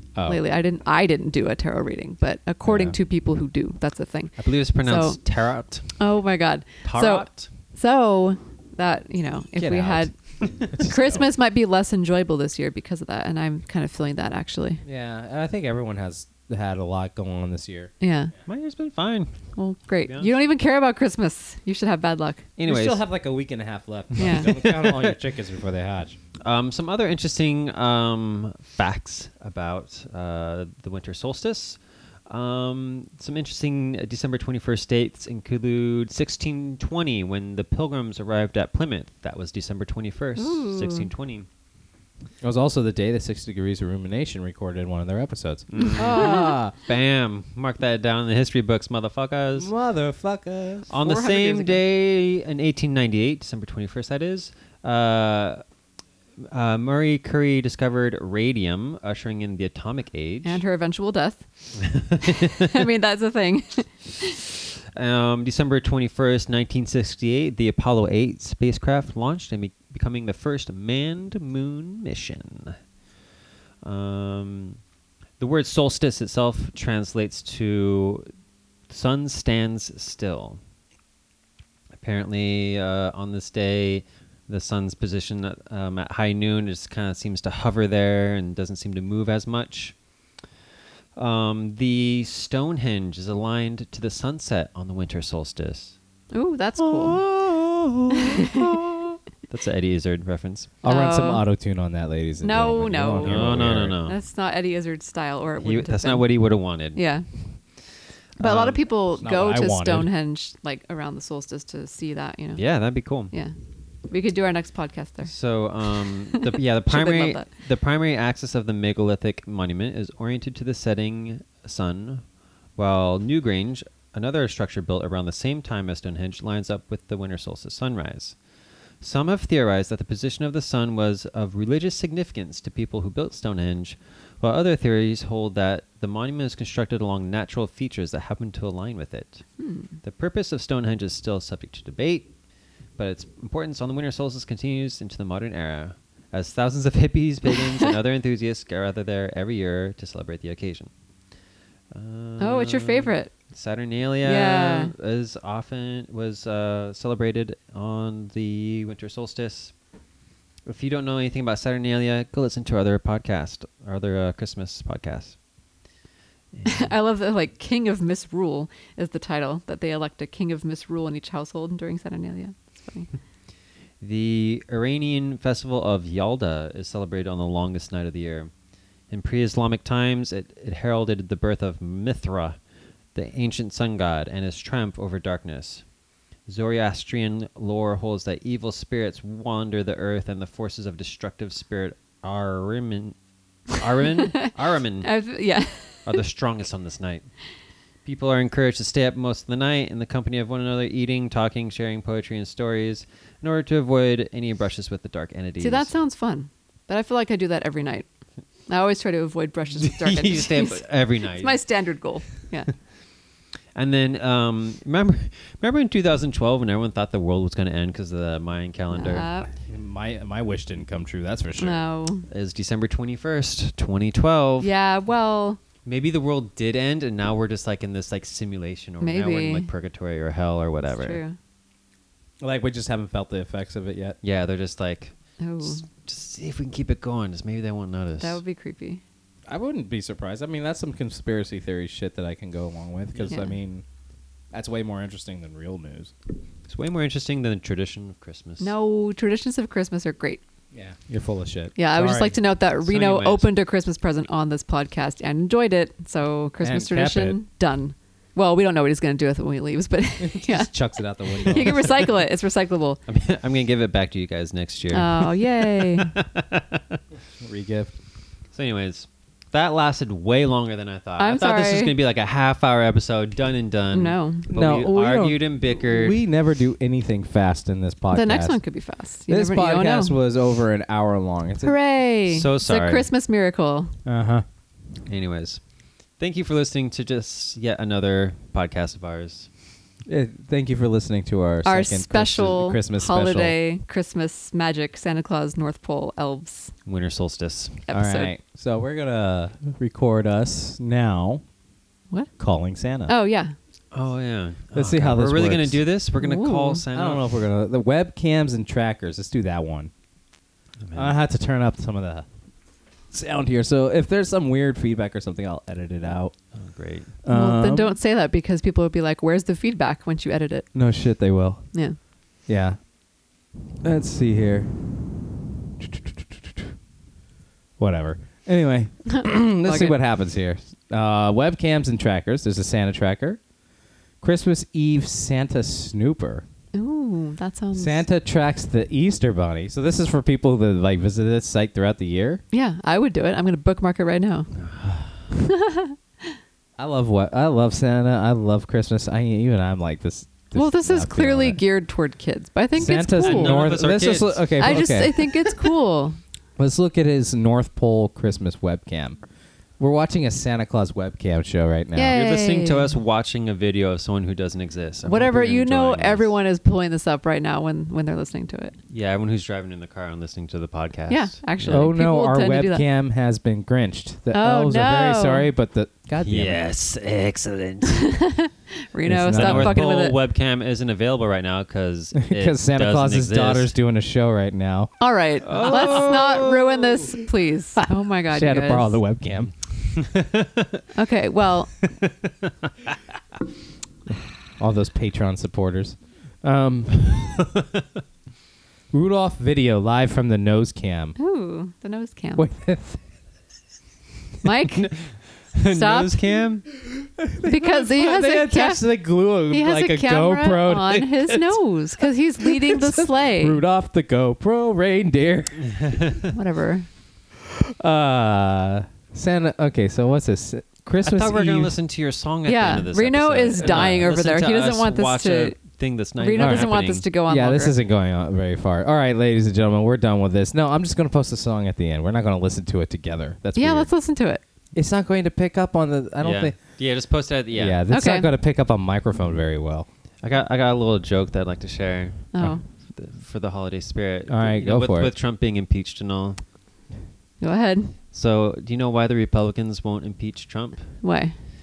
Oh. lately. I didn't, I didn't do a tarot reading, but according Yeah. to people who do, that's the thing. I believe it's pronounced So- tarot. Oh my god! So- Tarot. So that you know, if Get we out. had Christmas might be less enjoyable this year because of that, and I'm kind of feeling that actually. Yeah, and I think everyone has had a lot going on this year. Yeah. My year's been fine. Well, great. Yeah. You don't even care about Christmas. You should have bad luck. Anyways, you still have like a week and a half left. Yeah. Don't count all your chickens before they hatch. Um, some other interesting um, facts about uh, the winter solstice. Um, some interesting uh, December 21st dates include 1620, when the pilgrims arrived at Plymouth. That was December 21st, Ooh. 1620. It was also the day that Six Degrees of Rumination recorded one of their episodes. Mm-hmm. Ah. Bam! Mark that down in the history books, motherfuckers. Motherfuckers. On 400 the years same ago. day in 1898, December 21st, that is, uh, uh, Murray Curry discovered radium, ushering in the atomic age. and her eventual death. I mean, that's a thing. Um, December 21st, 1968, the Apollo 8 spacecraft launched and be- becoming the first manned moon mission. Um, the word solstice itself translates to sun stands still. Apparently, uh, on this day, the sun's position at, um, at high noon just kind of seems to hover there and doesn't seem to move as much. Um, the Stonehenge is aligned to the sunset on the winter solstice. Ooh, that's cool. That's an Eddie Izzard reference. I'll run some Oh. auto tune on that, ladies and No, gentlemen. no. You won't hear No, what no, we no, heard. no. That's not Eddie Izzard's style, or it He, wouldn't have Oh. that's been. not what he Um, would have wanted. Yeah. But a lot of people not go what I to wanted. Stonehenge like around the solstice to see that, you know. Yeah, that'd be cool. Yeah. We could do our next podcast there. So, um, the, yeah, the Sure, they'd primary love the primary axis of the megalithic monument is oriented to the setting sun, while Newgrange, another structure built around the same time as Stonehenge, lines up with the winter solstice sunrise. Some have theorized that the position of the sun was of religious significance to people who built Stonehenge, while other theories hold that the monument is constructed along natural features that happen to align with it. The purpose of Stonehenge is still subject to debate, but its importance on the winter solstice continues into the modern era, as thousands of hippies, pagans, and other enthusiasts gather there every year to celebrate the occasion. oh, it's your Um, favorite. Saturnalia Yeah. is often was uh, celebrated on the winter solstice. If you don't know anything about Saturnalia, go listen to our other podcast, our other uh, Christmas podcast. I love that like King of Misrule is the title that they elect a king of misrule in each household during Saturnalia. It's funny. The Iranian festival of Yalda is celebrated on the longest night of the year. In pre Islamic times, it, it heralded the birth of Mithra, the ancient sun god, and his triumph over darkness. Zoroastrian lore holds that evil spirits wander the earth and the forces of destructive spirit Ahriman, Ahriman, Ahriman I've, yeah. are the strongest on this night. People are encouraged to stay up most of the night in the company of one another, eating, talking, sharing poetry and stories, in order to avoid any brushes with the dark entities. See, that sounds fun. But I feel like I do that every night. I always try to avoid brushes with dark you entities. stay up every night. It's my standard goal. Yeah. and then um, remember, remember in 2012 when everyone thought the world was going to end because of the Mayan calendar. Uh, My my wish didn't come true. That's for sure. No. It was December 21st, 2012. Yeah, well, Maybe the world did end, and now we're just like in this like simulation, or now we're in Maybe. like purgatory or hell or that's whatever. true. Like we just haven't felt the effects of it yet. Yeah, they're just like, Oh, just, just see if we can keep it going. Just maybe they won't notice. that would be creepy. I wouldn't be surprised. I mean, that's some conspiracy theory shit that I can go along with because Yeah. I mean, that's way more interesting than real news. It's way more interesting than the tradition of Christmas. No, traditions of Christmas are great. Yeah, you're full of shit. Yeah, I would just Sorry. like to note that Reno anyways- opened a Christmas present on this podcast and enjoyed it. So Christmas And kept tradition done. Well, we don't know what he's going to do with it when he leaves, but yeah, Just chucks it out the you can window. recycle it. It's recyclable. I'm, I'm gonna give it back to you guys next year. Oh yay! Regift. so, anyways, that lasted way longer than I thought. I I'm thought this was sorry. gonna be like a half hour episode, done and done. No. But we, argued and bickered. We never do anything fast in this podcast. the next one could be fast. You this never- you don't podcast know. was over an hour long. It's hooray! So It's sorry. a Christmas miracle. Uh huh. anyways, thank you for listening to just yet another podcast of ours. Eh, thank you for listening to our Our second special Christmas, Christmas holiday Christmas magic Santa Claus North Pole elves Winter solstice. Special. episode. All right, so we're gonna record us now What? calling Santa. Oh yeah. Oh yeah. Let's Oh, see how we're this really gonna works. do this. We're gonna Ooh. call I Santa. don't know if we're gonna the webcams and trackers. Let's do that one. Oh, man. I had to turn up some of the sound here. So if there's some weird feedback or something, I'll edit it out. Oh, great. well, then Um, don't say that because people would be like, "Where's the feedback?" Once you edit it. No shit, they will. Yeah. Yeah. Let's see here. Whatever. Anyway, let's see Okay. what happens here. Uh, webcams and trackers. There's a Santa tracker. Christmas Eve Santa Snooper. Ooh, that sounds. Santa tracks the Easter Bunny. So this is for people that like visit this site throughout the year. Yeah, I would do it. I'm going to bookmark it right now. I love what I love Santa. I love Christmas. I even I'm like this. well, this is I'm feeling clearly it. geared toward kids, but I think Santa's it's cool. None of North. us are Let's just kids. look, okay. I just okay. I think it's cool. Let's look at his North Pole Christmas webcam. We're watching a Santa Claus webcam show right now. Yay. You're listening to Hey. us watching a video of someone who doesn't exist. I'm Whatever hoping you're you know, enjoying this. everyone is pulling this up right now when when they're listening to it. Yeah, everyone who's driving in the car and listening to the podcast. Yeah, actually. Oh no, People our tend to do that. webcam has been grinched. The Oh, elves are no. very sorry, but the God damn it. Yes, excellent. Reno, It's the not- stop North fucking Pole with it. webcam isn't available right now because Because Santa Claus's daughter's doing. doing a show right now. All right, let's not ruin this, please. Oh my god, Oh. she you had to guys. borrow the webcam. Okay, well, All those Patreon supporters. Um, Rudolph video live from the nose cam. Oh. ooh, the nose cam. Wait, Mike, stop Nose cam. because he has they a ca- attached the glue he has like a, camera GoPro to on his nose because he's leading the sleigh. Rudolph the GoPro reindeer. Whatever. Uh, Santa. Okay, so what's this? Christmas I thought we were Eve. going to listen to your song at the Yeah, end of this. Reno episode. is dying over listen there. to He doesn't us want this watch to- a thing that's not. Reno not doesn't want happening. this to go on. yeah, longer. this isn't going on very far. All right, ladies and gentlemen, we're done with this. No, I'm just going to post a song at the end. We're not going to listen to it together. That's Yeah, weird. let's listen to it. It's not going to pick up on the. I don't yeah. think. Yeah, just post it at the Yeah, end. that's Okay. not going to pick up on microphone very well. I got I got a little joke that I'd like to share. Oh, th- For the holiday spirit. All right, You know, go with, for it. With Trump being impeached and all. go ahead. So, do you know why the Republicans won't impeach Trump? Why?